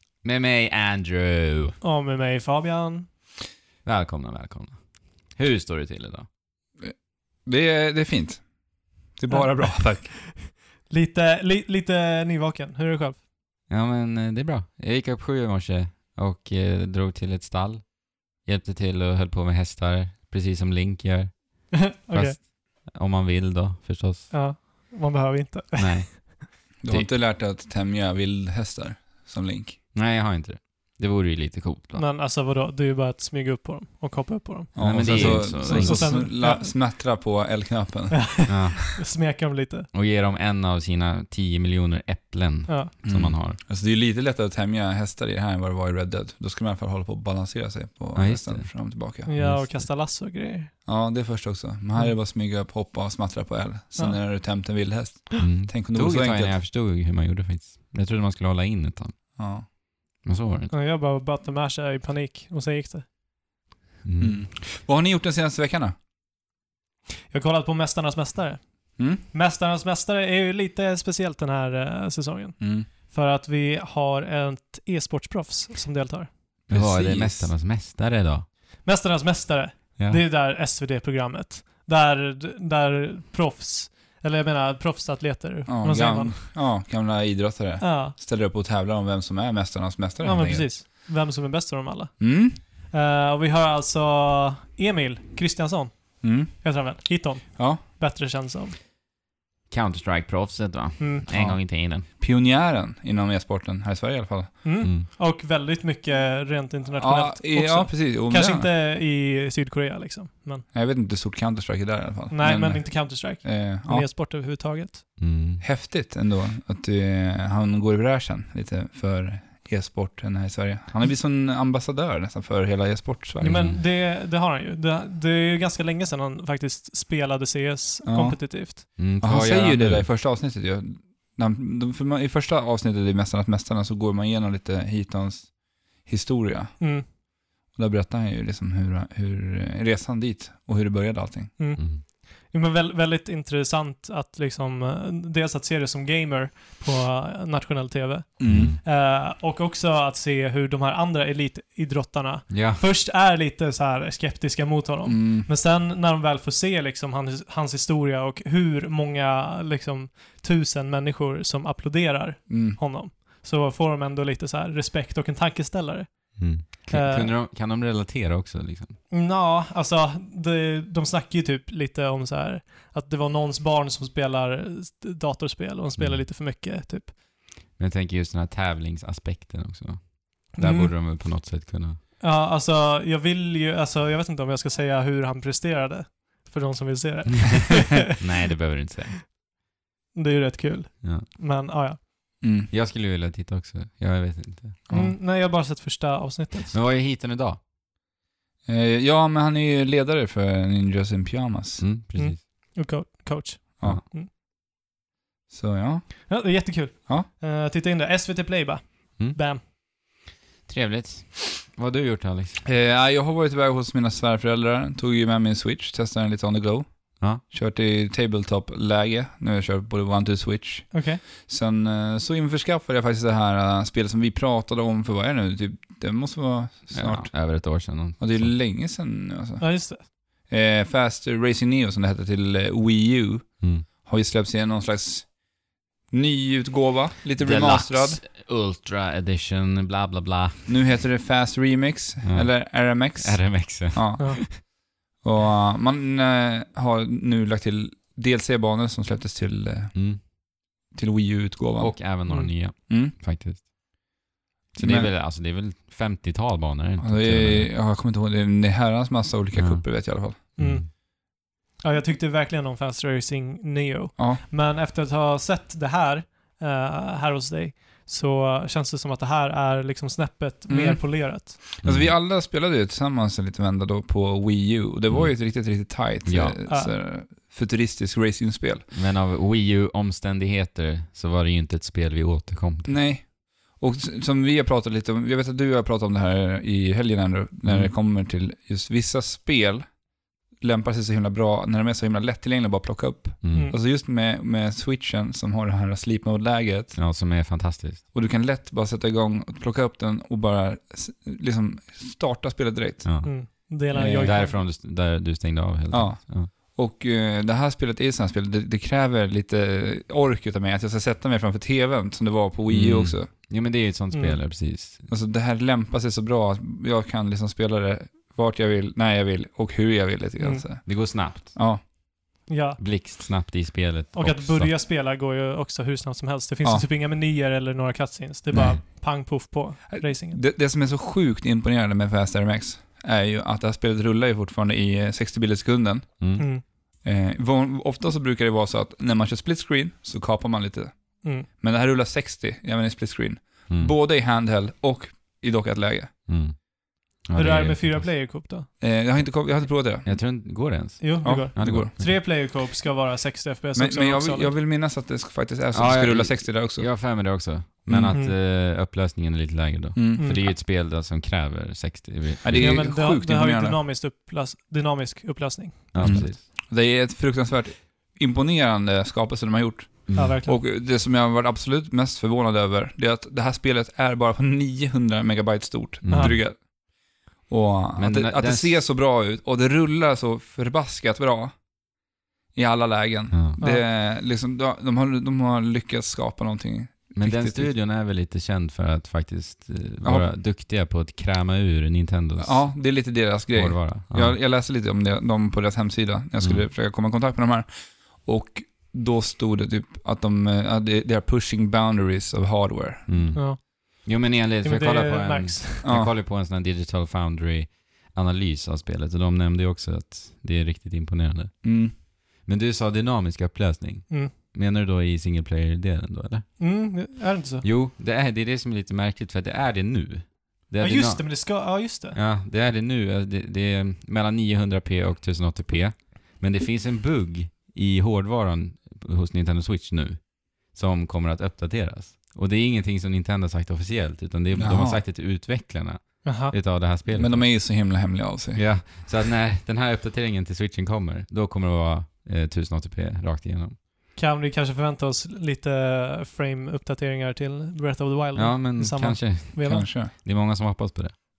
Med mig Andrew. Och med mig Fabian. Välkomna, välkomna. Hur står det till idag? det är, det är fint. Det är bara bra tack. Lite, li, lite nyvaken. Hur är det själv? Ja men eh, det är bra. Jag gick upp sju i morse och eh, drog till ett stall. Hjälpte till och höll på med hästar, precis som Link gör. Okej. Fast om man vill då förstås. Ja, man behöver inte. Nej. Du har inte lärt dig att tämja vildhästar som Link? Nej, jag har inte det. Det vore ju lite coolt va? Men alltså vadå, det är ju bara att smyga upp på dem och hoppa upp på dem. Ja, Nej, men och sen det är så, ju så, så- så, Och sen- sla- smättra på L-knappen. Ja. Smeka dem lite. Och ge dem en av sina 10 miljoner äpplen Ja. som Mm. man har. Alltså det är ju lite lättare att tämja hästar i det här än vad det var i Red Dead. Då skulle man i alla fall hålla på att balansera sig på Ja, just hästen det. fram och tillbaka. ja, och just det. kasta lasso och grejer. Ja, det är först också. Men här är det bara smyga upp, hoppa och smattra på L. Sen Ja. när du tämt en vildhäst. Mm. Tänk om Det det var tog så ett tag enkelt. innan jag förstod hur man gjorde faktiskt. Jag trodde man skulle hålla in ett tag. Ja. Men så var det inte. Ja, jag bara batte med sig i panik och sen gick det. Mm. Mm. Vad har ni gjort den senaste veckan då? Jag har kollat på Mästarnas Mästare. Mm? Mästarnas Mästare är ju lite speciellt den här eh, säsongen. Mm. För att vi har ett e-sportsproffs som deltar. Men Vad är det Precis. Mästarnas Mästare då? Mästarnas Mästare, Ja. Det är ju där SVD-programmet. Där, där proffs, eller jag menar proffsatleter, Ja, vad säger gam- man? Ja, gamla idrottare. Ja, Ställer upp och tävlar om vem som är mästarnas mästare. ja men helt enkelt. precis. Vem som är bäst av dem alla. Mm? Eh, och vi har alltså Emil Kristiansson, Mm? heter han väl? Hiton. Ja. Bättre känd som. Counter-Strike-proffset va? Mm. En Ja. gång i tiden. Pionjären inom e-sporten, här i Sverige i alla fall. Mm. Mm. Och väldigt mycket rent Ja, internationellt i, också. ja, precis. Jo, men Kanske det- inte i Sydkorea liksom. Men, Jag vet inte hur stort Counter-Strike är där i alla fall. nej, men, inte Counter-Strike. Eh, Men ja. e-sport överhuvudtaget. Mm. Häftigt ändå att eh, han går i bräschen lite för e-sporten här i Sverige. Han har blivit som en ambassadör nästan för hela e-sport-Sverige. Ja, Mm. men det, det har han ju. Det, det är ju ganska länge sedan han faktiskt spelade CS Ja. kompetitivt. Mm. Ja, vad han gör säger ju det nu? där i första avsnittet ju. När, de, för man, I första avsnittet i Mästarnas Mästarna så går man igenom lite Hitons historia. Mm. Och där berättar han ju liksom hur, hur eh, resan dit och hur det började allting. Mm. Ja, men vä- väldigt intressant att liksom, eh, dels att se det som gamer på eh, nationell TV Mm. eh, och också att se hur de här andra elitidrottarna Ja. först är lite så här skeptiska mot honom. Mm. Men sen när de väl får se liksom hans, hans historia och hur många liksom, tusen människor som applåderar Mm. honom så får de ändå lite så här respekt och en tankeställare. Mm. K- Eh. Kunde de, kan de relatera också liksom? Ja, alltså det, de snackar ju typ lite om så här att det var någons barn som spelar eh, datorspel och de spelar Mm. lite för mycket typ. Men jag tänker just den här tävlingsaspekten också. Där Mm. borde de väl på något sätt kunna... Ja, alltså jag vill ju, alltså jag vet inte om jag ska säga hur han presterade för de som vill se det. Nej, det behöver du inte säga. Det är ju rätt kul. Ja. Men ah, ja. Mm. Jag skulle vilja titta också. Jag vet inte. Ja. Mm, nej, jag har bara sett första avsnittet. Men vad är hiten idag? Eh, ja, men han är ju ledare för Ninjas in Pyjamas. Mm, precis. Och co- coach. Ja. Mm. Så ja. Ja, det är jättekul. Ja. Eh, titta in det. SVT Play bara. Mm. Bam. Trevligt. Vad har du gjort Alex? Eh, jag har varit iväg hos mina svärföräldrar, tog ju med min switch, testade den lite on the go. Ja. Kört i tabletop-läge, nu har jag kört både one to switch. Okej. Sen eh, så införskaffade jag faktiskt det här eh, spelet som vi pratade om för vad är det nu? Typ, det måste vara snart. Ja, över ett år sedan. Och det är länge sedan nu alltså. Ja, just det. Eh, Fast Racing Neo som det hette till eh, Wii U Mm. har ju släppts i någon slags ny utgåva, lite remasterad. Deluxe, Ultra Edition, bla bla bla. Nu heter det Fast Remix, Ja. eller RMX. RMX. ja. Ja. Och eh, man eh, har nu lagt till DLC-banor som släpptes till, eh, Mm. till Wii U-utgåvan. Och även några Mm. nya mm. faktiskt. Så Men- det, är väl, alltså, det är väl 50-tal banor? är det inte? Ja, Alltså, det är, Till ja, jag kommer inte ihåg, det är en herrans massa olika Ja. kupper vet jag i alla fall. och med. Mm. Ja, jag tyckte verkligen om Fast Racing Neo. Ja. Men efter att ha sett det här, eh, här hos dig, så känns det som att det här är liksom snäppet Mm. mer polerat. Alltså Mm. vi alla spelade ju tillsammans en liten vända då på Wii U och det var ju ett riktigt, riktigt tight Mm. Ja. eh, så här, futuristiskt racingspel. Mm. Men av Wii U-omständigheter så var det ju inte ett spel vi återkom till. Nej. Och s- som vi har pratat lite om, jag vet att du har pratat om det här i helgen Andrew, när Mm. det kommer till just vissa spel lämpar sig så himla bra, när de är så himla lättillgängliga att bara plocka upp. Mm. Alltså just med, med switchen som har det här sleep mode-läget, Ja, som är fantastiskt. och du kan lätt bara sätta igång och plocka upp den och bara s- liksom starta spelet direkt. Ja. Mm. Delar Eh, jag Därifrån du, där du stängde av helt Ja. enkelt. Ja. Och eh, det här spelet är ju sådana spel, det, det kräver lite ork utav mig att jag ska sätta mig framför tvn som det var på Wii U Mm. också. Jo men det är ju ett sånt Mm. spel, ja, precis. Alltså det här lämpar sig så bra att jag kan liksom spela det vart jag vill, när jag vill och hur jag vill lite grann. Mm. så här. Det går snabbt. Ja, Ja. Blixtsnabbt i spelet Och att också. börja spela går ju också hur snabbt som helst. Det finns Ja. ju typ inga menyer eller några cutscenes. Det är Nej. bara pang poff på racingen. det, det som är så sjukt imponerande med Fast RMX är ju att det här spelet rullar ju fortfarande i eh, 60 bilder i sekunden. Mm. Mm. Eh, van- ofta så brukar det vara så att när man kör split screen så kapar man lite. Mm. Men det här rullar 60, även i split screen. Mm. Både i handheld och i dockat läge. Mm. Ja, Hur är det ju med fyra fantastiskt. player coop då? Eh, jag, har inte, kom- jag har inte provat det. Jag tror inte, går det ens? Jo, det går. Ja, det går. Tre player coop ska vara 60 FPS Men, också. men jag, också. liksom. vill, jag vill minnas att det ska- faktiskt är så Ja, att det ska jag- rulla 60 där också. Jag har för mig det också. Men Mm. att eh, upplösningen är lite lägre då. Mm. Mm. För det är ju ett spel då som kräver 60. Ja, det är ja, ju men det, sjukt det har ju imponerande. dynamiskt upplös, dynamisk upplösning. Ja, Mm. precis. Det är ett fruktansvärt imponerande skapelse de har gjort. Ja, Mm. verkligen. Och det som jag har varit absolut mest förvånad över, det är att det här spelet är bara på 900 megabyte stort, Mm. dryga. Och Men att det, den- att det den- ser så bra ut och det rullar så förbaskat bra i alla lägen. Ja. Det är liksom, de, de, har, de har lyckats skapa någonting. Men den Riktigt, studion är väl lite känd för att faktiskt eh, vara duktiga på att kräma ur Nintendos Ja, det är lite deras grej. hårdvara. Ja. Jag, jag läste lite om det, dem på deras hemsida när jag skulle Mm. försöka komma i kontakt med de här. Och då stod det typ att de, eh, att det- they are pushing boundaries of hardware. Mm. Ja. Jo men enligt, Ja, för men jag det kollade på en, märks. jag kollade på en sån här Digital Foundry-analys av spelet och de nämnde ju också att det är riktigt imponerande. Mm. Men du sa dynamisk upplösning. Mm. Menar du då i single player-delen då eller? Mm, det- är det inte så? Jo, det är det, är det som är lite märkligt för att det är det nu. Det är Ja, dynam- just det, men det ska... Ja, just det. Ja, det är det nu. Alltså, Det, det är mellan 900p och 1080p. Men det finns en bugg i hårdvaran hos Nintendo Switch nu som kommer att uppdateras. Och det är ingenting som Nintendo har sagt officiellt, utan det är, de har Jaha. sagt det till utvecklarna Jaha. utav det här spelet. Men de är ju så himla hemliga av sig. Ja, så att när den här uppdateringen till Switchen kommer, då kommer det vara eh, 1080p rakt igenom. Kan vi kanske förvänta oss lite frame-uppdateringar till Breath of the Wild? Ja, men samma. kanske. Vevan? Kanske. Det är många som hoppas på det.